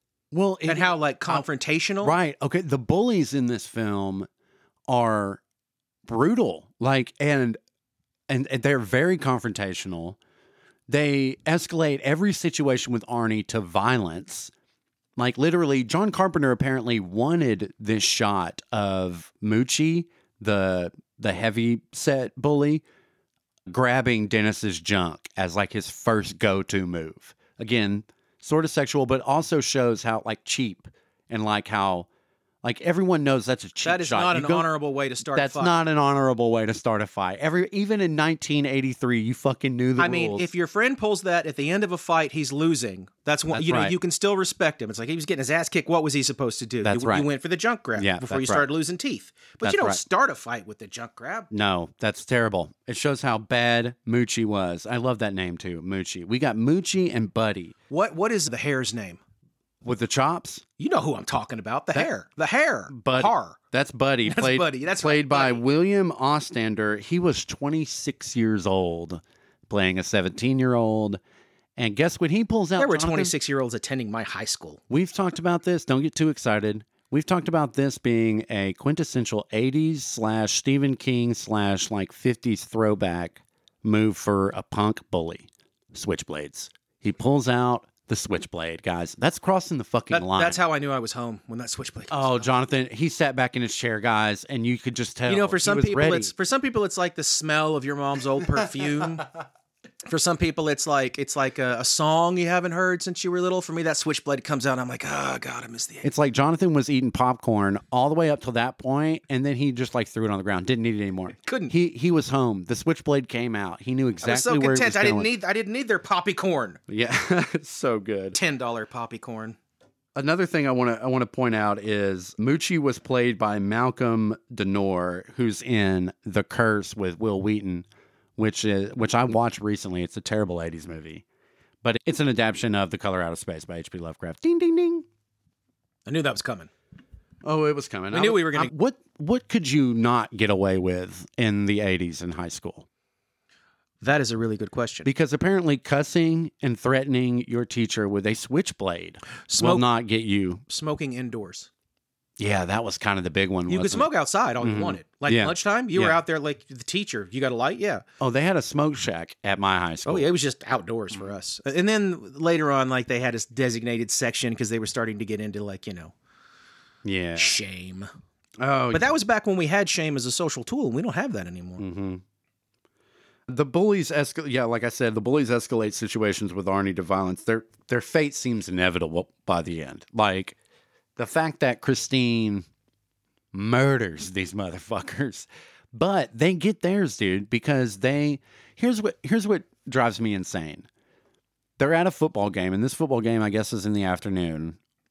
well, it- and how like confrontational. Right. Okay. The bullies in this film are brutal. Like and and, and they're very confrontational. They escalate every situation with Arnie to violence. Like literally, John Carpenter apparently wanted this shot of Moochie, the the heavy set bully, grabbing Dennis's junk as like his first go to move. Again, sort of sexual, but also shows how like cheap and like how like everyone knows that's a cheap That is shot. not You an go- honorable way to start. that's a fight. not an honorable way to start a fight. Every even in 1983, you fucking knew the I rules. mean, if your friend pulls that at the end of a fight, he's losing. That's one. That's you know, right. you can still respect him. It's like he was getting his ass kicked. What was he supposed to do? That's you, right. you went for the junk grab Yeah, before you that's right. started losing teeth. But That's you don't right. start a fight with the junk grab. No, that's terrible. It shows how bad Moochie was. I love that name too, Moochie. We got Moochie and Buddy What What is the hare's name? with the chops. You know who I'm talking about. The That- hare. The hare. Buddy. Har. That's Buddy. That's played, Buddy. That's played right, by Buddy. William Ostander. He was 26 years old, playing a 17 year old. And guess when he pulls out? There were Jonathan- 26 year olds attending my high school. We've talked about this. Don't get too excited. We've talked about this being a quintessential 80s slash Stephen King slash like 50s throwback move for a punk bully. Switchblades. He pulls out the switchblade, guys. That's crossing the fucking That- line. that's how I knew I was home when that switchblade. comes oh, out. Jonathan, he sat back in his chair, guys, and you could just tell. You know, he for some was people, ready. it's for some people, it's like the smell of your mom's old perfume. for some people, it's like it's like a, a song you haven't heard since you were little. For me, that switchblade comes out, and I'm like, oh god, I miss the. 80s." It's like Jonathan was eating popcorn all the way up till that point, and then he just like threw it on the ground. Didn't need it anymore. Couldn't. He he was home. The switchblade came out. He knew I exactly was so where it content. was I didn't going. need I didn't need their poppy corn. Yeah, it's so good. Ten dollar poppy corn. Another thing I want to I want to point out is Moochie was played by Malcolm Denor, who's in The Curse with Will Wheaton, which is which I watched recently. It's a terrible '80s movie, but it's an adaptation of The Color Out of Space by H.P. Lovecraft. Ding ding ding. I knew that was coming. Oh, it was coming. We I knew was- we were gonna- I- what What could you not get away with in the '80s in high school? That is a really good question. Because apparently, cussing and threatening your teacher with a switchblade Smoke will not get you. smoking indoors. Yeah, that was kind of the big one. You could wasn't it? smoke outside all Mhm. you wanted. Like Yeah. lunchtime, you were Yeah. out there like the teacher. You got a light, yeah. Oh, they had a smoke shack at my high school. Oh, yeah, it was just outdoors Mm. for us. And then later on, like they had a designated section because they were starting to get into like you know Yeah. shame. Oh, But that was back when we had shame as a social tool, and we don't have that anymore. hmm Mm-hmm. The bullies escalate. Yeah, like I said, the bullies escalate situations with Arnie to violence. Their their fate seems inevitable by the end. Like the fact that Christine murders these motherfuckers, but they get theirs, dude, because they. Here's what here's what drives me insane. They're at a football game, and this football game, I guess, is in the afternoon